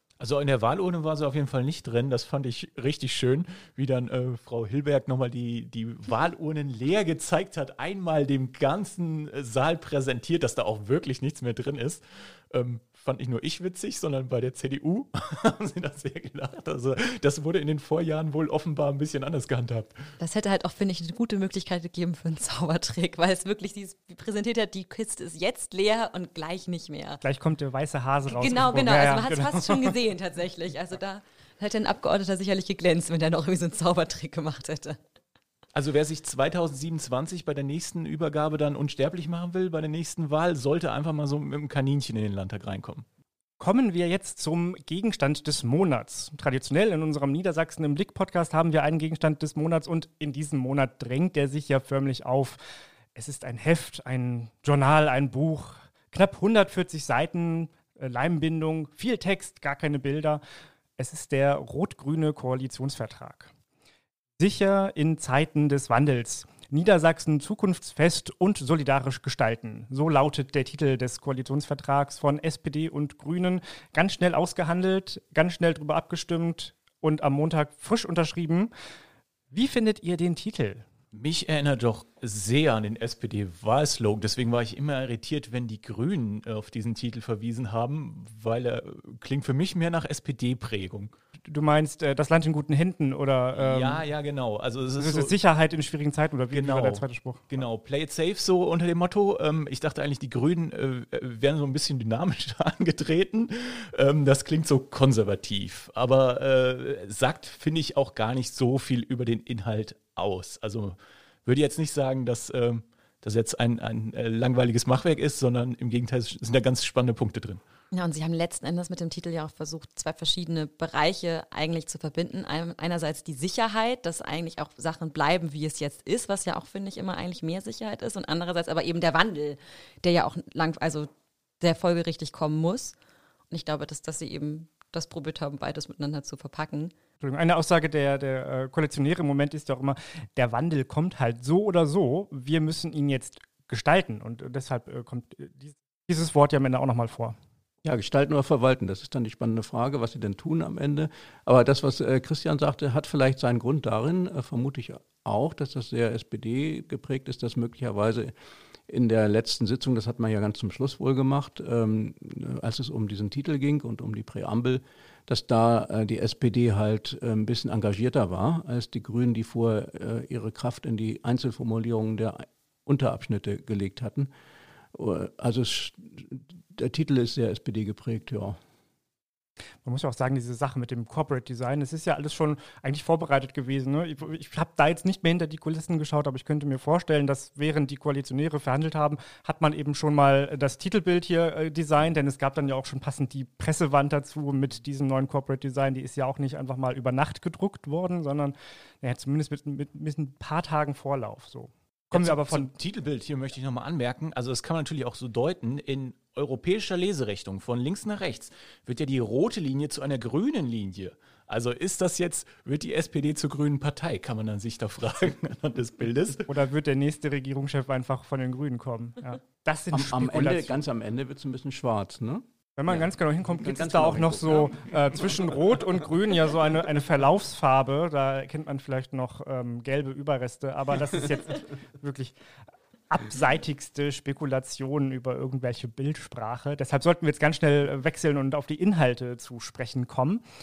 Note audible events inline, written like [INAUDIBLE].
Also in der Wahlurne war sie auf jeden Fall nicht drin. Das fand ich richtig schön, wie dann äh, Frau Hilberg nochmal die, die Wahlurnen leer gezeigt hat, einmal dem ganzen Saal präsentiert, dass da auch wirklich nichts mehr drin ist. Ähm, fand nicht nur ich witzig, sondern bei der CDU [LAUGHS] haben sie das sehr gelacht. Also das wurde in den Vorjahren wohl offenbar ein bisschen anders gehandhabt. Das hätte halt auch, finde ich, eine gute Möglichkeit gegeben für einen Zaubertrick, weil es wirklich dieses, präsentiert hat, die Kiste ist jetzt leer und gleich nicht mehr. Gleich kommt der weiße Hase raus. Genau, genau. Also man hat es genau. fast schon [LAUGHS] gesehen tatsächlich. Also da hätte ein Abgeordneter sicherlich geglänzt, wenn der noch irgendwie so einen Zaubertrick gemacht hätte. Also wer sich 2027 bei der nächsten Übergabe dann unsterblich machen will, bei der nächsten Wahl, sollte einfach mal so mit dem Kaninchen in den Landtag reinkommen. Kommen wir jetzt zum Gegenstand des Monats. Traditionell in unserem Niedersachsen im Blick Podcast haben wir einen Gegenstand des Monats und in diesem Monat drängt der sich ja förmlich auf. Es ist ein Heft, ein Journal, ein Buch, knapp 140 Seiten, äh, Leimbindung, viel Text, gar keine Bilder. Es ist der rot-grüne Koalitionsvertrag. Sicher in Zeiten des Wandels. Niedersachsen zukunftsfest und solidarisch gestalten. So lautet der Titel des Koalitionsvertrags von SPD und Grünen. Ganz schnell ausgehandelt, ganz schnell darüber abgestimmt und am Montag frisch unterschrieben. Wie findet ihr den Titel? Mich erinnert doch sehr an den SPD-Wahlslogan. Deswegen war ich immer irritiert, wenn die Grünen auf diesen Titel verwiesen haben, weil er klingt für mich mehr nach SPD-Prägung. Du meinst äh, das Land in guten Händen oder ähm, ja, ja, genau. Also es ist, so, Sicherheit in schwierigen Zeiten oder wie, genau, wie war der zweite Spruch? Genau, play it safe so unter dem Motto. Ähm, ich dachte eigentlich, die Grünen äh, wären so ein bisschen dynamischer [LAUGHS] angetreten. Ähm, das klingt so konservativ, aber äh, sagt finde ich auch gar nicht so viel über den Inhalt aus. Also würde jetzt nicht sagen, dass ähm, das jetzt ein, ein äh, langweiliges Machwerk ist, sondern im Gegenteil sind da ganz spannende Punkte drin. Ja, und Sie haben letzten Endes mit dem Titel ja auch versucht, zwei verschiedene Bereiche eigentlich zu verbinden. Einerseits die Sicherheit, dass eigentlich auch Sachen bleiben, wie es jetzt ist, was ja auch, finde ich, immer eigentlich mehr Sicherheit ist. Und andererseits aber eben der Wandel, der ja auch lang, also der folgerichtig kommen muss. Und ich glaube, dass, dass Sie eben das probiert haben, beides miteinander zu verpacken. Eine Aussage der, der äh, Koalitionäre im Moment ist ja auch immer, der Wandel kommt halt so oder so, wir müssen ihn jetzt gestalten. Und deshalb äh, kommt äh, dieses Wort ja am Ende auch nochmal vor. Ja, gestalten oder verwalten, das ist dann die spannende Frage, was sie denn tun am Ende. Aber das, was äh, Christian sagte, hat vielleicht seinen Grund darin, äh, vermute ich auch, dass das sehr SPD geprägt ist, dass möglicherweise in der letzten Sitzung, das hat man ja ganz zum Schluss wohl gemacht, ähm, als es um diesen Titel ging und um die Präambel, dass da äh, die SPD halt ein bisschen engagierter war als die Grünen, die vorher ihre Kraft in die Einzelformulierungen der Unterabschnitte gelegt hatten. Also der Titel ist sehr SPD geprägt, ja. Man muss ja auch sagen, diese Sache mit dem Corporate Design, es ist ja alles schon eigentlich vorbereitet gewesen. Ne? Ich, ich habe da jetzt nicht mehr hinter die Kulissen geschaut, aber ich könnte mir vorstellen, dass während die Koalitionäre verhandelt haben, hat man eben schon mal das Titelbild hier äh, designt, denn es gab dann ja auch schon passend die Pressewand dazu mit diesem neuen Corporate Design. Die ist ja auch nicht einfach mal über Nacht gedruckt worden, sondern ja, zumindest mit, mit, mit ein paar Tagen Vorlauf. So. Kommen wir aber von Titelbild hier möchte ich nochmal anmerken. Also das kann man natürlich auch so deuten. In europäischer Leserichtung von links nach rechts wird ja die rote Linie zu einer grünen Linie. Also ist das jetzt, wird die SPD zur grünen Partei, kann man dann sich da fragen [LAUGHS] anhand des Bildes. Oder wird der nächste Regierungschef einfach von den Grünen kommen? Ja. Das sind am, am Ende, ganz am Ende wird es ein bisschen schwarz, ne? Wenn man ja. ganz genau hinkommt, gibt es da auch noch so äh, zwischen Rot und Grün ja so eine, eine Verlaufsfarbe. Da kennt man vielleicht noch ähm, gelbe Überreste, aber das ist jetzt [LAUGHS] wirklich abseitigste Spekulationen über irgendwelche Bildsprache. Deshalb sollten wir jetzt ganz schnell wechseln und auf die Inhalte zu sprechen kommen.